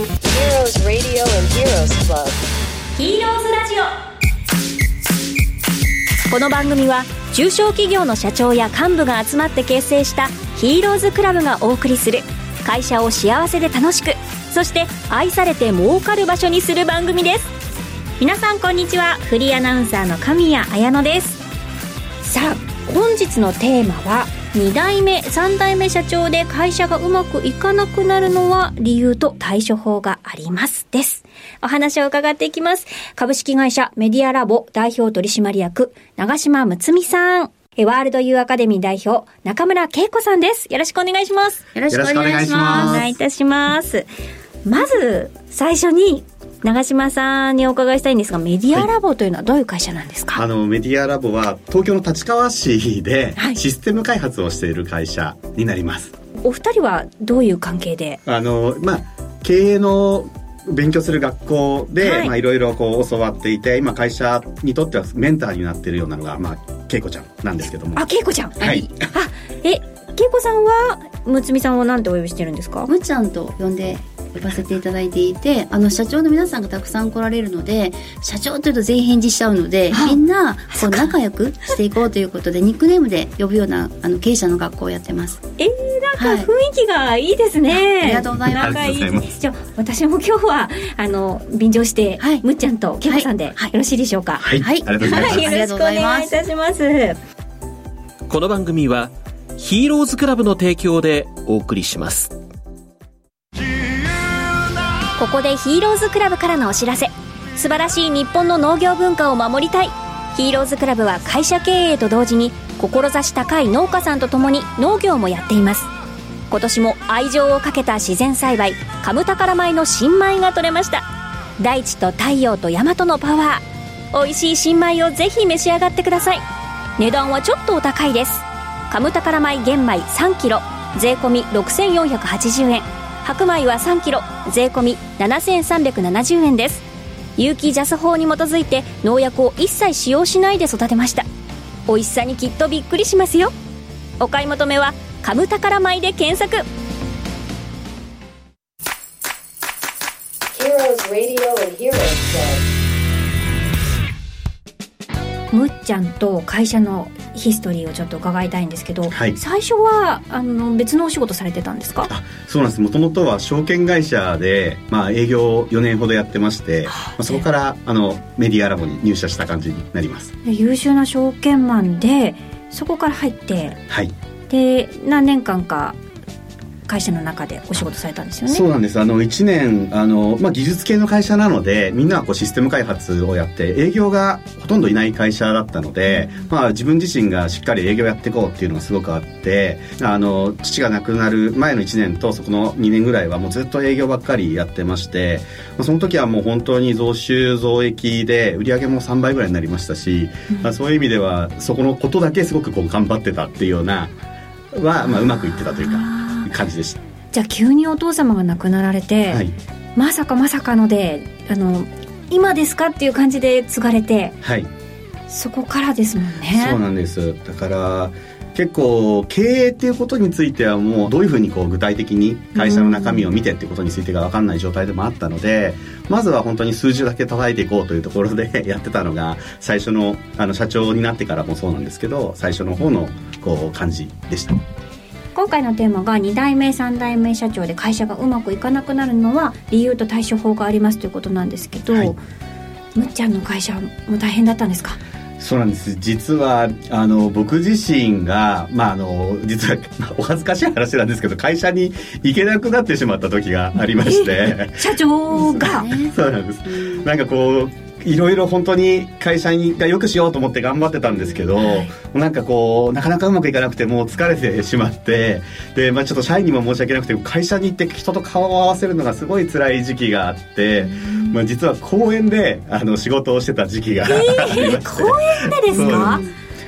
Heroes Radio and Heroes Club. ヒーローズラジオこの番組は中小企業の社長や幹部が集まって結成したヒーローズクラブがお送りする会社を幸せで楽しくそして愛されて儲かる場所にする番組です皆さんこんにちはフリーアナウンサーの神谷綾乃ですさあ本日のテーマは2代目3代目社長で会社がうまくいかなくなるのは理由と対処法があります。です。お話を伺っていきます。株式会社メディアラボ代表取締役長島睦美さん。えワールドユーアカデミー代表中村恵子さんです。よろしくお願いします。よろしくお願いしおます。願いいたします。まず最初に長島さんにお伺いしたいんですがメディアラボというのはどういう会社なんですか、あのメディアラボは東京の立川市ではい。システム開発をしている会社になります。お二人はどういう関係で？あのまあ経営の勉強する学校で、はい。い、まあいろいろこう教わっていて今会社にとってはメンターになっているようなのがまあ恵子ちゃんなんですけども。あ、けいこちゃん。はい。あ、え、けいこさんは、むつみさんはなんてお呼びしてるんですか？むっちゃんと呼んで呼ばせていただいていてあの社長の皆さんがたくさん来られるので社長というと全員返事しちゃうのであみんなそっか。こう仲良くしていこうということでニックネームで呼ぶようなあの経営者の学校をやってます。えー、なんか雰囲気がいいですね。ありがとうございます。仲いい。ありがとうございますじゃあ、私も今日は、あの、便乗して、はい。むっちゃんとけいこさんで、はい。よろしいでしょうか？はい、はい。ありがとうございます。はい、よろしくお願いいたします。この番組はヒーローズクラブの提供でお送りしますここでヒーローズクラブからのお知らせ。素晴らしい日本の農業文化を守りたい。ヒーローズクラブは会社経営と同時に志高い農家さんと共に農業もやっています。今年も愛情をかけた自然栽培カムタカラ米の新米が取れました。大地と太陽と大和のパワー。美味しい新米をぜひ召し上がってください。値段はちょっとお高いです。カムタカラ米玄米3キロ税込6480円。白米は3キロ税込み7370円です。有機ジャス法に基づいて農薬を一切使用しないで育てました。美味しさにきっとびっくりしますよ。お買い求めは「カムタカラ米」で検索.むっちゃんと会社のヒストリーをちょっと伺いたいんですけど、はい。最初はあの別のお仕事されてたんですか？あそうなんです。もともとは証券会社で、まあ、営業を4年ほどやってまして、まあ、そこからあのメディアラボに入社した感じになります。で優秀な証券マンでそこから入ってはい。で何年間か会社の中でお仕事されたんですよね。そうなんです。あの1年あの、まあ、技術系の会社なのでみんなはこうシステム開発をやって営業がほとんどいない会社だったので、まあ、自分自身がしっかり営業やっていこうっていうのがすごくあってあの父が亡くなる前の1年とそこの2年ぐらいはもうずっと営業ばっかりやってまして、まあ、その時はもう本当に増収増益で売り上げも3倍ぐらいになりましたし、まあ、そういう意味ではそこのことだけすごくこう頑張ってたっていうようなは、まあ、うまくいってたというか。感じでした。じゃあ急にお父様が亡くなられて、はい。まさかまさかのであの今ですかっていう感じで継がれてはい。そこからですもんね。そうなんです。だから結構経営っていうことについてはもうどういうふうにこう具体的に会社の中身を見てっていうことについてが分かんない状態でもあったのでまずは本当に数字だけ叩いていこうというところで やってたのが最初のあの社長になってからもそうなんですけど最初の方のこう感じでした今回のテーマが2代目3代目社長で会社がうまくいかなくなるのは理由と対処法がありますということなんですけど、はいむっちゃんの会社も大変だったんですか？そうなんです実はあの僕自身が、まあ、あの実はまあお恥ずかしい話なんですけど会社に行けなくなってしまった時がありまして。社長が？ね そうなんです。なんかこう、いろいろ本当に会社がよくしようと思って頑張ってたんですけど、なんかこう、なかなかうまくいかなくてもう疲れてしまって、で、まあちょっと社員にも申し訳なくて、会社に行って人と顔を合わせるのがすごい辛い時期があって、まあ実は公園であの仕事をしてた時期がありまして。公園でですか？